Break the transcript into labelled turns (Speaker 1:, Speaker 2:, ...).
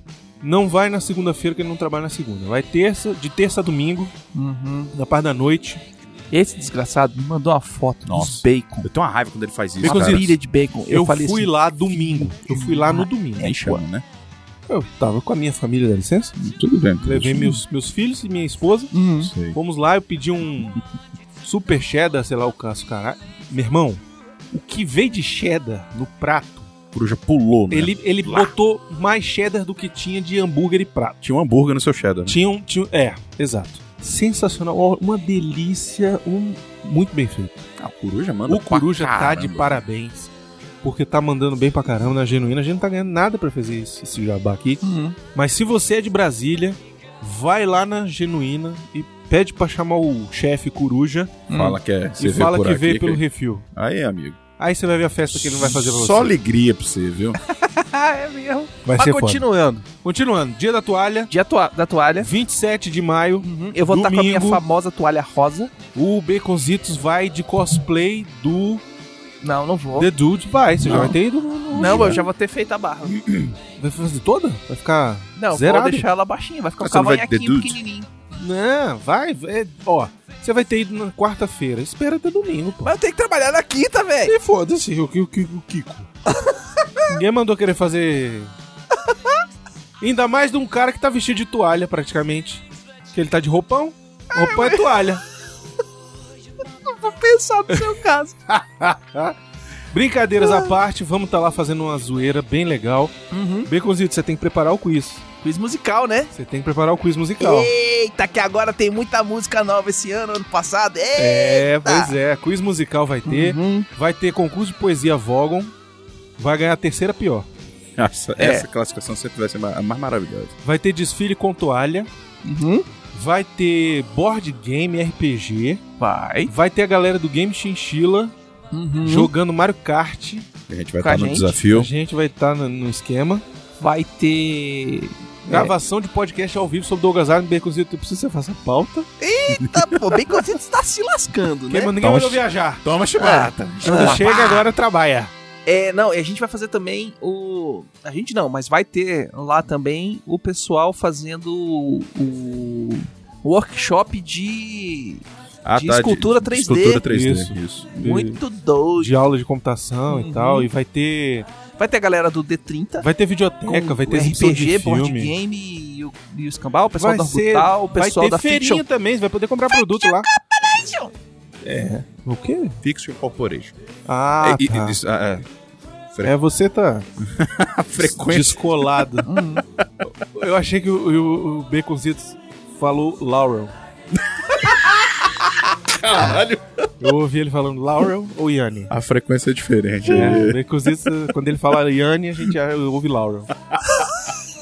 Speaker 1: Não vai na segunda-feira, que ele não trabalha na segunda. Vai terça, de terça a domingo,
Speaker 2: Uhum.
Speaker 1: na parte da noite.
Speaker 2: Esse desgraçado me mandou uma foto dos
Speaker 3: Nossa.
Speaker 2: bacon.
Speaker 3: Eu tenho uma raiva quando ele faz isso.
Speaker 1: Baconzitos.
Speaker 3: cara.
Speaker 2: Pilha de bacon. Eu,
Speaker 1: Eu,
Speaker 2: falei
Speaker 1: fui
Speaker 2: assim, Ah.
Speaker 1: lá domingo. Eu fui lá no domingo.
Speaker 3: Nem chama, né?
Speaker 1: Eu tava com a minha família, dá licença.
Speaker 3: Tudo bem.
Speaker 1: Levei meus, meus filhos e minha esposa.
Speaker 2: Uhum.
Speaker 3: Sei.
Speaker 1: Fomos lá, eu pedi um super cheddar, sei lá o caso, caralho. Meu irmão, o que veio de cheddar no prato,
Speaker 3: Coruja pulou, né?
Speaker 1: ele, ele
Speaker 3: Lá.
Speaker 1: botou mais cheddar do que tinha de hambúrguer e prato.
Speaker 3: Tinha um hambúrguer no seu cheddar. Né?
Speaker 1: Tinha um. Tinha, um- é, exato. Sensacional, ó, uma delícia, um, muito bem feito.
Speaker 3: Ah, o coruja, mano.
Speaker 1: o Coruja tá de parabéns, porque tá mandando bem pra caramba na genuína. A gente não tá ganhando nada pra fazer esse, esse jabá aqui.
Speaker 2: Uhum.
Speaker 1: Mas se você é de Brasília, vai lá na genuína e pede pra chamar o chefe Coruja
Speaker 3: Fala que é. Você
Speaker 1: Hum. e
Speaker 3: vê
Speaker 1: fala
Speaker 3: por
Speaker 1: que
Speaker 3: aqui,
Speaker 1: veio pelo refil.
Speaker 3: Aí, amigo.
Speaker 1: Aí você vai ver a festa que ele vai fazer pra
Speaker 3: Só
Speaker 1: você.
Speaker 3: alegria pra você, viu?
Speaker 2: Ah, é mesmo.
Speaker 1: Vai
Speaker 2: Mas
Speaker 1: ser foda.
Speaker 2: continuando.
Speaker 1: Continuando, dia da toalha,
Speaker 2: Dia toa- da toalha.
Speaker 1: 27 de maio,
Speaker 2: Uhum. Eu vou estar com a minha
Speaker 1: Domingo.
Speaker 2: famosa toalha rosa.
Speaker 1: o Baconzitos vai de cosplay do
Speaker 2: Não, não vou.
Speaker 1: The Dude. Vai, você já
Speaker 3: Não.
Speaker 1: vai ter ido. no- no-
Speaker 2: Não, eu já vou ter feito a barra.
Speaker 1: Vai fazer toda? Vai ficar
Speaker 2: Não,
Speaker 1: zerado?
Speaker 2: vou deixar ela baixinha. Vai ficar um
Speaker 3: Mas você não vai ter
Speaker 2: cavanhaquinho
Speaker 3: dude?
Speaker 2: pequenininho.
Speaker 1: Não, vai. é- ó, você vai ter ido na quarta-feira. Espera até domingo, pô.
Speaker 2: Mas eu tenho que trabalhar na quinta, velho.
Speaker 1: E foda-se, o, o, o Kiko. Ninguém mandou querer fazer. Ainda mais de um cara que tá vestido de toalha, praticamente. Que ele tá de roupão, roupão é toalha.
Speaker 2: Vou pensar no seu caso.
Speaker 1: Brincadeiras à parte, vamos tá lá fazendo uma zoeira bem legal.
Speaker 2: Uhum.
Speaker 1: Baconzito, você tem que preparar o quiz.
Speaker 2: Quiz musical, né?
Speaker 1: Você tem que preparar o quiz
Speaker 2: Então.
Speaker 1: musical.
Speaker 2: Eita, que agora tem muita música nova esse ano, ano passado. Eita.
Speaker 1: É, pois é. Quiz musical vai ter.
Speaker 2: Uhum.
Speaker 1: Vai ter concurso de poesia Vogon. Vai ganhar a terceira pior.
Speaker 3: Essa,
Speaker 2: É.
Speaker 3: essa classificação sempre vai ser ma- a mais maravilhosa.
Speaker 1: Vai ter desfile com toalha.
Speaker 2: Uhum.
Speaker 1: Vai ter board game RPG.
Speaker 2: Vai.
Speaker 1: Vai ter a galera do Game Chinchilla
Speaker 2: Uhum.
Speaker 1: jogando Mario Kart.
Speaker 3: A gente vai
Speaker 2: Com a
Speaker 3: estar no
Speaker 2: gente.
Speaker 1: A
Speaker 3: desafio.
Speaker 1: gente vai estar no esquema.
Speaker 2: Vai ter.
Speaker 1: Gravação de podcast ao vivo sobre Douglas Adams, Baconzito. Eu preciso que você faça a
Speaker 2: Né?
Speaker 1: pauta.
Speaker 2: Eita, pô, bem que você está se lascando,
Speaker 1: Quem
Speaker 2: né?
Speaker 1: mandou- ninguém
Speaker 3: Então,
Speaker 1: mandou viajar.
Speaker 3: Toma,
Speaker 2: Ah,
Speaker 3: chibata.
Speaker 2: tá.
Speaker 1: Quando
Speaker 2: Ah.
Speaker 1: chega agora, trabalha.
Speaker 2: É, não, e a gente vai fazer também o. A gente não, mas vai ter lá também o pessoal fazendo o. o workshop de.
Speaker 3: Ah,
Speaker 2: De
Speaker 3: tá,
Speaker 2: escultura 3D.
Speaker 3: Escultura 3D.
Speaker 1: Isso.
Speaker 3: Isso.
Speaker 2: Muito doido.
Speaker 1: De aula de computação
Speaker 2: Uhum.
Speaker 1: e tal. E vai ter.
Speaker 2: Vai ter a galera do D30.
Speaker 1: Vai ter videoteca,
Speaker 2: com
Speaker 1: É, vai ter exibição
Speaker 2: RPG,
Speaker 1: de
Speaker 2: board
Speaker 1: filme.
Speaker 2: game e o, e o escambau, o pessoal
Speaker 1: Vai
Speaker 2: do
Speaker 1: ser-
Speaker 2: Orbital, o
Speaker 1: vai
Speaker 2: pessoal
Speaker 1: ter
Speaker 2: da
Speaker 1: feirinha
Speaker 2: Fiction.
Speaker 1: também, você vai poder comprar produto lá. É. O quê?
Speaker 3: Fiction Corporation.
Speaker 1: Ah,
Speaker 3: É, e-
Speaker 1: tá.
Speaker 3: e- isso, ah, é.
Speaker 1: É, você tá
Speaker 3: A frequência.
Speaker 1: descolado.
Speaker 2: Uhum.
Speaker 1: Hum. Eu achei que o, o, o Baconzitos falou Laurel.
Speaker 3: Caralho.
Speaker 1: Eu ouvi ele falando Laurel ou Yanni.
Speaker 3: A frequência é diferente.
Speaker 1: É, recusista, quando ele fala Yanni, a gente já ouve Laurel.